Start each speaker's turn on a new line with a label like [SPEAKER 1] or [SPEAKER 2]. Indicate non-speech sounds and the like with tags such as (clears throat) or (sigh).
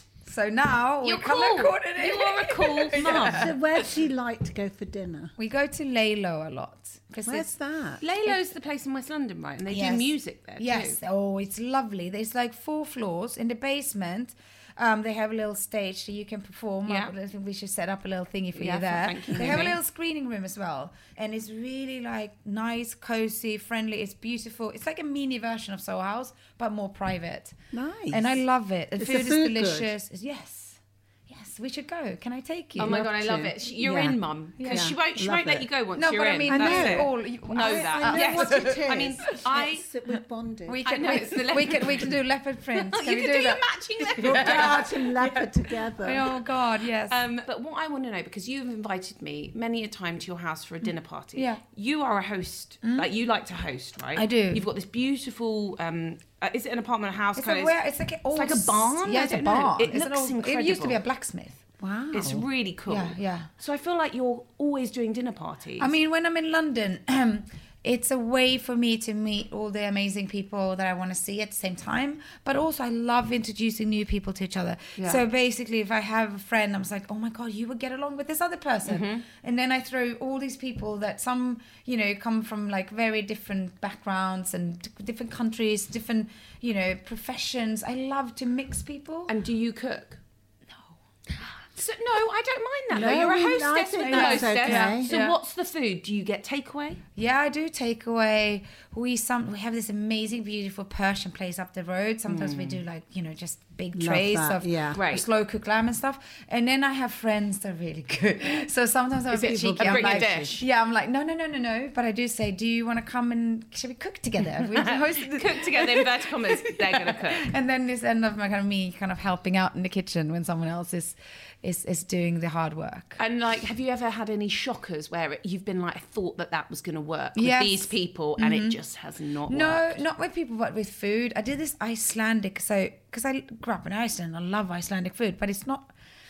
[SPEAKER 1] So now
[SPEAKER 2] You're
[SPEAKER 1] we're color
[SPEAKER 2] cool.
[SPEAKER 1] coordinated.
[SPEAKER 2] You are a cool mum.
[SPEAKER 3] So where do you like to go for dinner?
[SPEAKER 1] (laughs) We go to Lalo a lot because
[SPEAKER 3] Where's that?
[SPEAKER 2] Lalo's the place in West London, right? And they do
[SPEAKER 1] Yes.
[SPEAKER 2] music there
[SPEAKER 1] Yes.
[SPEAKER 2] too.
[SPEAKER 1] Oh, it's lovely. There's like four floors in the basement. Um, they have a little stage that you can perform.
[SPEAKER 2] Yeah.
[SPEAKER 1] I think we should set up a little thingy for
[SPEAKER 2] Yeah,
[SPEAKER 1] you there.
[SPEAKER 2] thank you,
[SPEAKER 1] they have a
[SPEAKER 2] Mimi.
[SPEAKER 1] little screening room as well, and it's really like nice, cozy, friendly. It's beautiful. It's like a mini version of Soul House, but more private.
[SPEAKER 3] Nice.
[SPEAKER 1] And I love it. The
[SPEAKER 3] Is the
[SPEAKER 1] food,
[SPEAKER 3] food
[SPEAKER 1] is
[SPEAKER 3] good?
[SPEAKER 1] delicious. Yes. Yes, we should go. Can I take you?
[SPEAKER 2] Oh my god, I
[SPEAKER 3] Love
[SPEAKER 2] love
[SPEAKER 3] to.
[SPEAKER 2] it. She- You're
[SPEAKER 3] Yeah.
[SPEAKER 2] in, mum, because
[SPEAKER 3] Yeah.
[SPEAKER 2] she won't. She
[SPEAKER 3] Love
[SPEAKER 2] won't let
[SPEAKER 3] it.
[SPEAKER 2] you go once
[SPEAKER 1] no,
[SPEAKER 2] you're
[SPEAKER 1] but I
[SPEAKER 2] in.
[SPEAKER 1] mean,
[SPEAKER 3] I
[SPEAKER 1] that's
[SPEAKER 2] That's
[SPEAKER 1] (laughs)
[SPEAKER 3] know.
[SPEAKER 2] it.
[SPEAKER 1] all. You
[SPEAKER 2] Know
[SPEAKER 3] I,
[SPEAKER 2] that.
[SPEAKER 3] I know
[SPEAKER 2] Yes.
[SPEAKER 3] what it
[SPEAKER 2] (laughs)
[SPEAKER 3] is.
[SPEAKER 2] I mean, I-
[SPEAKER 3] It's that we've bonded.
[SPEAKER 1] We
[SPEAKER 2] (laughs) I
[SPEAKER 1] can,
[SPEAKER 2] know,
[SPEAKER 1] we,
[SPEAKER 2] it's the
[SPEAKER 1] we
[SPEAKER 2] leopard
[SPEAKER 1] can we can do
[SPEAKER 2] (laughs)
[SPEAKER 1] leopard print.
[SPEAKER 2] you can do your matching (laughs)
[SPEAKER 1] (laughs)
[SPEAKER 3] Brought
[SPEAKER 2] leopard.
[SPEAKER 3] art and leopard together.
[SPEAKER 1] Oh God, yes.
[SPEAKER 2] Um, but what I want to know, because you've invited me many a time to your house for a dinner party.
[SPEAKER 1] Yeah. Hmm?
[SPEAKER 2] You are a host. Like you like to host, right?
[SPEAKER 1] I do.
[SPEAKER 2] You've got this beautiful. Um, uh, is it an apartment, a house?
[SPEAKER 1] It's
[SPEAKER 2] kind
[SPEAKER 1] a
[SPEAKER 2] of,
[SPEAKER 1] where it's like an old,
[SPEAKER 2] like a barn? I
[SPEAKER 1] Yeah, it's a
[SPEAKER 2] don't know.
[SPEAKER 1] barn.
[SPEAKER 2] It
[SPEAKER 1] It's an
[SPEAKER 2] looks
[SPEAKER 1] old- It used to be
[SPEAKER 2] incredible.
[SPEAKER 1] a blacksmith. Wow.
[SPEAKER 2] It's really cool.
[SPEAKER 1] Oh. Yeah, yeah.
[SPEAKER 2] So I feel like you're always doing dinner parties.
[SPEAKER 1] I mean, when I'm in London, (clears throat) it's a way for me to meet all the amazing people that I want to see at the same time. But also, I love introducing new people to each other.
[SPEAKER 2] Yeah.
[SPEAKER 1] So basically, if I have a friend, I'm just like, oh my god, you would get along with this other person, and then I throw all these people that some, you know, come from like very different backgrounds and d- different countries, different, you know, professions. I love to mix people.
[SPEAKER 2] and do you cook? So, no, I don't mind that.
[SPEAKER 3] No,
[SPEAKER 2] though. You're a
[SPEAKER 3] we- I
[SPEAKER 2] hostess
[SPEAKER 3] think
[SPEAKER 2] with no
[SPEAKER 3] that's
[SPEAKER 2] hostess.
[SPEAKER 3] okay.
[SPEAKER 2] So
[SPEAKER 1] Yeah.
[SPEAKER 2] what's the food? Do you get takeaway?
[SPEAKER 1] Yeah, I do take away. We some we have this amazing, beautiful Persian place up the road. Sometimes we do like you know just big
[SPEAKER 3] Mm. Love
[SPEAKER 1] trays
[SPEAKER 3] that,
[SPEAKER 1] of
[SPEAKER 3] yeah.
[SPEAKER 2] Great.
[SPEAKER 1] slow cooked lamb and stuff. And then I have friends that are really (laughs) good. So sometimes I'm
[SPEAKER 2] Is it
[SPEAKER 1] people
[SPEAKER 2] cheeky?
[SPEAKER 1] I'm
[SPEAKER 2] Bring a
[SPEAKER 1] like,
[SPEAKER 2] dish.
[SPEAKER 1] Yeah, I'm like no no no no no. But I do say, do you want to come and shall we cook together?
[SPEAKER 2] (laughs)
[SPEAKER 1] We host the-
[SPEAKER 2] Cook together, inverted commas, they're going to cook.
[SPEAKER 1] (laughs) and then this end of my kind of me kind of helping out in the kitchen when someone else is is is doing the hard work.
[SPEAKER 2] And like, have you ever had any shockers where it, you've been like, I thought that that was going to work with
[SPEAKER 1] Yes.
[SPEAKER 2] these people, and it just has not
[SPEAKER 1] No,
[SPEAKER 2] worked?
[SPEAKER 1] not with people, but with food. I did this Icelandic, so because I grew up in Iceland, I love Icelandic food, but it's not,